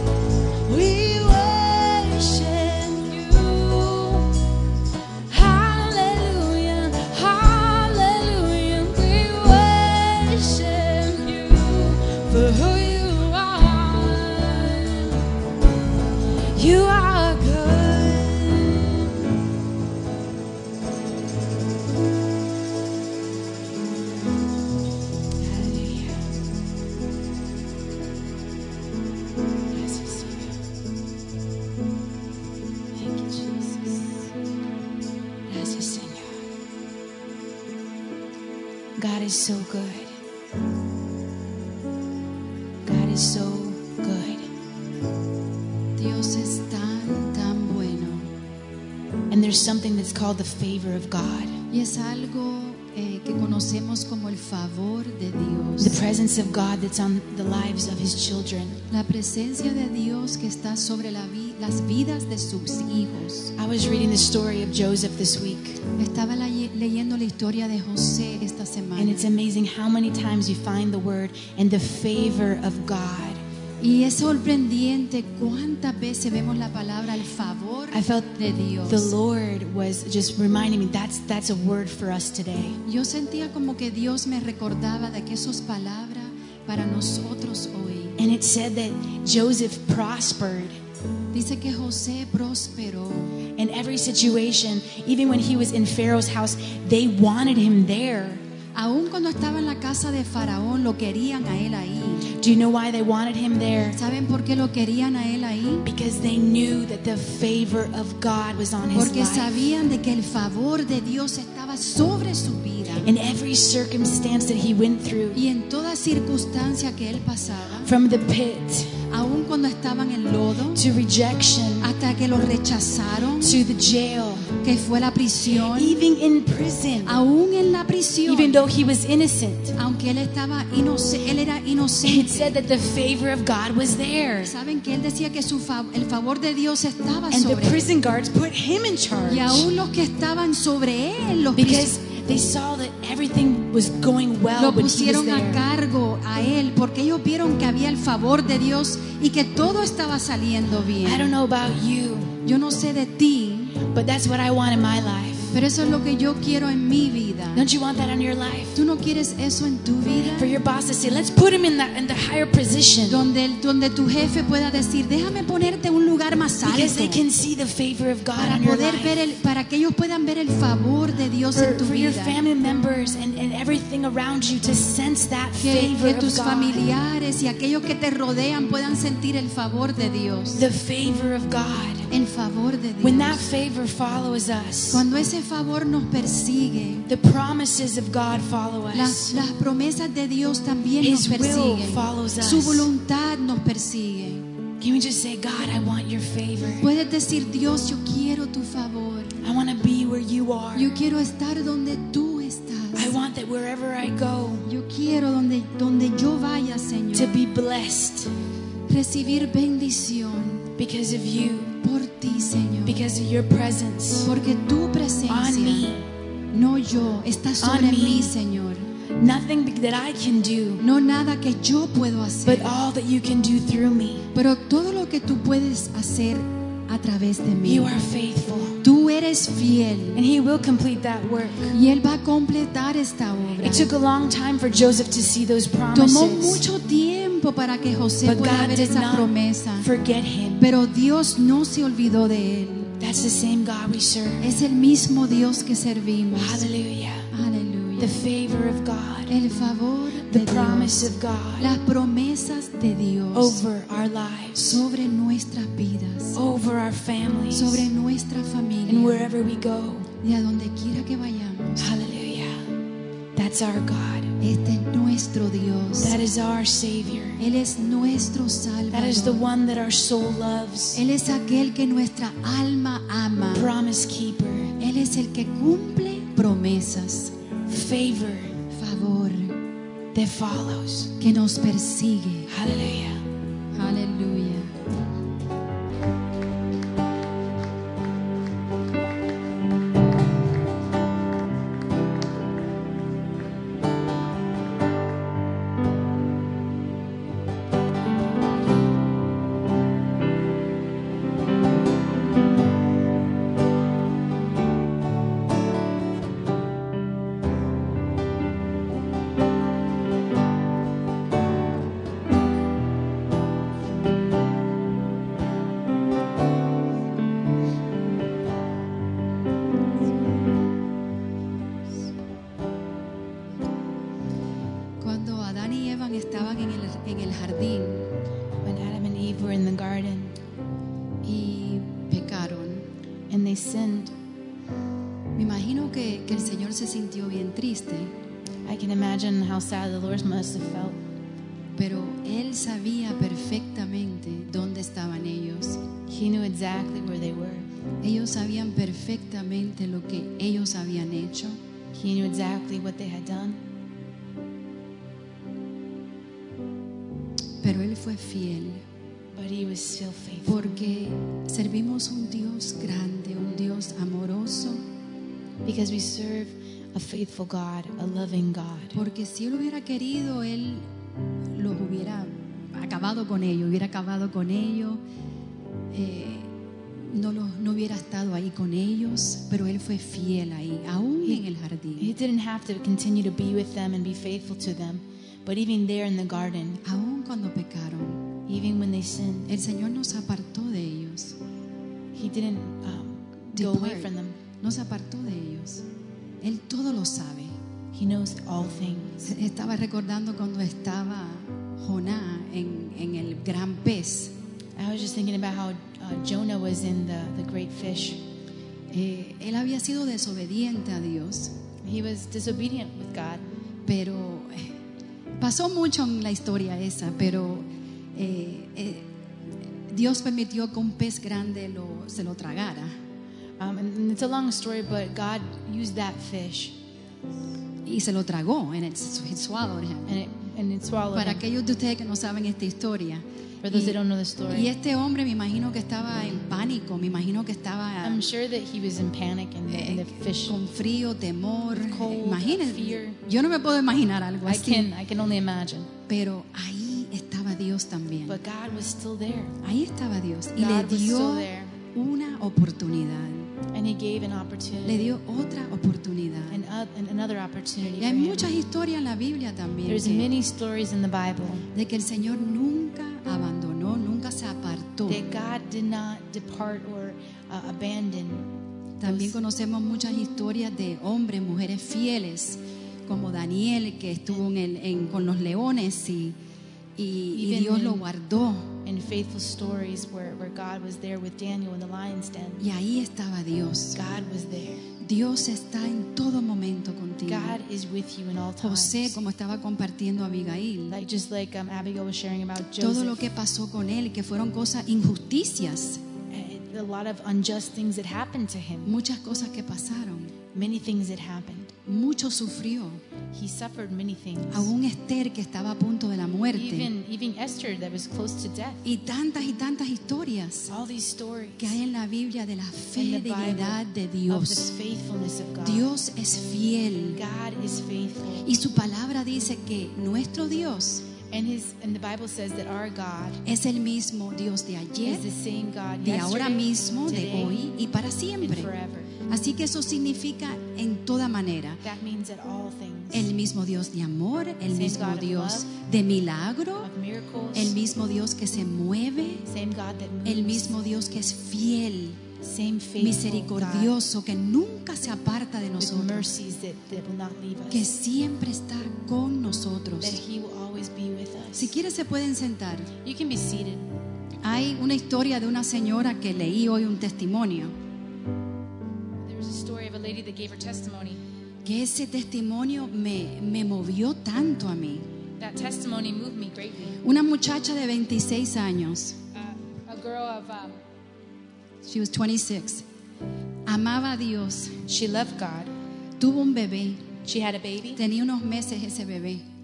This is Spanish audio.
You are good. Hallelujah. Gracias, Señor. Thank you, Jesus. Gracias, Señor. God is so good. God is so good. Dios es tan, tan bueno. And there's something that's called the favor of God. Y es algo eh, que conocemos como el favor de The Dios. presence of God that's on the lives of his children. La presencia de Dios que está sobre la vi- las vidas de sus hijos. I was reading the story of Joseph this week, Estaba la- leyendo la historia de José esta and semana. it's amazing how many times you find the word and the favor of God. Y es sorprendente cuántas veces vemos la palabra el favor I felt de The Dios. Lord was just reminding me that's that's a word for us today. Yo sentía como que Dios me recordaba de que eso es palabra para nosotros hoy. And it said that Joseph prospered Dice que José prosperó. in every situation, even when he was in Pharaoh's house, they wanted him there. Aún cuando estaba en la casa de Faraón, lo querían a él ahí. Do you know why they wanted him there? ¿Saben por qué lo querían a él ahí? Because they knew that the favor of God was on his Porque life. sabían de que el favor de Dios estaba sobre su vida. In every circumstance that he went through, Y en toda circunstancia que él pasaba, from the pit aún cuando estaban en lodo, to rejection hasta que lo rechazaron, to the jail, que fue la prisión, even in prison, aún en la even prisión, though he was innocent. aunque él estaba inocente, él era It inocente. said that the favor of God was there. Saben que él decía que su fa- el favor de Dios estaba And the sobre él. prison guards put him in Y charge aún los que estaban sobre él, los because prisioneros, they saw that everything was going well lo when he was pusieron a there. cargo a él porque ellos vieron que había el favor de Dios y que todo estaba saliendo I bien. don't know about you, Yo no sé de ti, but that's what I want in my life. pero eso es lo que yo quiero en mi vida. Don't you want that on your life? ¿Tú no quieres eso en tu vida? For your boss to say, let's put him in the, in the higher position Donde, el- donde tu jefe pueda decir, déjame ponerte en un lugar más because they alto can see the favor of God para on your poder life. ver el, para que ellos puedan ver el favor de Dios For, en tu for your vida. family members and, and everything around you to sense that Que, favor que of tus God. familiares y aquellos que te rodean puedan sentir el favor de Dios. The favor of God. El favor de When that Dios. favor follows us, Cuando ese favor nos persigue, the promises of God follow las, us. las promesas de Dios también nos His will persiguen. follows us. Su voluntad nos persigue. Can we just say, God, I want your favor. Puedes decir, Dios, yo quiero tu favor. I want to be where you are. Yo quiero estar donde tú I estás. want that wherever I go Yo quiero donde, donde yo vaya, to Señor, be blessed recibir bendición because of you, por ti, Señor. because of your presence Porque tu on presencia, me. no yo, está sobre On me. mí, Señor. Nothing be- that I can do, No nada que yo puedo but hacer. all that you can do through me. Pero todo lo que tú puedes hacer a través de mí, You are faithful, tú eres fiel and He will complete that work. y Él va a completar esta obra. It took a long time for Joseph to see those Tomó promises, mucho tiempo para que José but pueda God ver did esa promesa, not forget him. pero Dios no se olvidó de Él. That's the same God we serve. Es el mismo Dios que servimos. Hallelujah. Aleluya. The favor of God, El favor the de promise Dios, of God las promesas de Dios over our lives, sobre nuestras vidas, over our families, sobre nuestra and familia wherever we go. y a donde quiera que vayamos. Hallelujah. That's our God. Este es nuestro Dios. That is our Savior. Él es nuestro That is the Salvador. one that our soul loves. Él es aquel que nuestra alma ama. Promise keeper, Él es el que cumple promesas, favor favor that follows. que nos persigue. Hallelujah. Aleluya. Eve were in the garden y pecaron. and they sinned. Me imagino que, que el Señor se sintió bien triste, I can imagine how sad the Lord must have felt. pero Él sabía perfectamente dónde estaban ellos. He knew exactly where they were. Ellos sabían perfectamente lo que ellos habían hecho. He knew exactly what they had done, Pero Él fue fiel but he was still faithful porque servimos un Dios grande, un Dios amoroso, because we serve a faithful God, a loving God. porque si Él hubiera querido, Él los hubiera acabado con ellos, hubiera acabado con ellos, eh, no, los, no hubiera estado ahí con ellos, pero Él fue fiel ahí, aún en el He jardín, didn't have to continue to be with them and be faithful to them, but even there in the garden, aún cuando pecaron. even when they sinned, El Señor nos apartó de ellos, he didn't um, go away Depart. from them. nos apartó de ellos. Él todo lo sabe. He knows all things. Estaba recordando cuando estaba Joná en, en el gran pez. I was just thinking about how uh, Jonah was in the, the great fish. Eh, él había sido desobediente a Dios, He was disobedient with God. pero eh, pasó mucho en la historia esa, pero eh, eh, Dios permitió que un pez grande lo- se lo tragara. Um, and, and it's a long story, but God used that fish Y se lo tragó, and it's- it swallowed him. and it, and it swallowed Para him. aquellos de ustedes que no saben esta historia. For those y, that don't know the story. y este hombre me imagino que estaba en pánico, me imagino que estaba... I'm sure that he was in panic and, and the Eh, fish. con frío, temor. cold, Imagínense. fear. Yo no me puedo imaginar algo I así. can, I can only imagine. Pero ahí estaba Dios también. But God was still there. Ahí estaba Dios. Y God le was still dio there. una oportunidad. And he gave an Le opportunity. dio otra oportunidad. And, oth- and another Y opportunity for hay him. muchas historias en la Biblia también There's que- many stories in the Bible de que el Señor nunca abandonó, nunca se apartó. that God did not depart or uh, abandon. También conocemos muchas historias de hombres, mujeres fieles, como Daniel que estuvo en el- en- con los leones y, y- y Even Dios in- lo guardó. And faithful stories where, where God was there with Daniel in the lion's den. Y ahí estaba Dios. God was there. Dios está en todo momento contigo. God is with you in all times. José, como estaba compartiendo Abigail, like just like um, Abigail was sharing about Joseph, todo lo que pasó con él, que fueron cosas injusticias, uh, a lot of unjust things that happened to him, muchas cosas que pasaron, many things that happened. mucho sufrió. He suffered many things. Aún Esther, que estaba a punto de la muerte, Even even Esther that was close to death. y tantas y tantas historias All these stories que hay en la Biblia de la fidelidad de of the Dios. faithfulness of God. Dios es fiel. God is faithful, Y su palabra dice que nuestro Dios and His and the Bible says that our God es el mismo Dios de ayer, is the same God de ahora yesterday, mismo, de today, hoy y para and siempre. forever. Así que eso significa en toda manera That means that all things el mismo Dios de amor, el Same mismo God of Dios love. de milagro, of miracles, el mismo Dios que se mueve, same God that moves, el mismo Dios que es fiel, same faithful God misericordioso, que nunca se aparta de with nosotros, mercies that, that will not leave us, que siempre está con that nosotros. He will always be with us. Si quieres se pueden sentar. you can be seated. Hay una historia de una señora que leí hoy un testimonio, There was a story of a lady that gave her testimony. que ese testimonio me, me movió tanto a mí. That testimony moved me greatly. Una muchacha de 26 años. Uh, a girl of um, She was 26. Amaba a Dios. she loved God. Tuvo un bebé. She had a baby. Tenía unos meses ese bebé.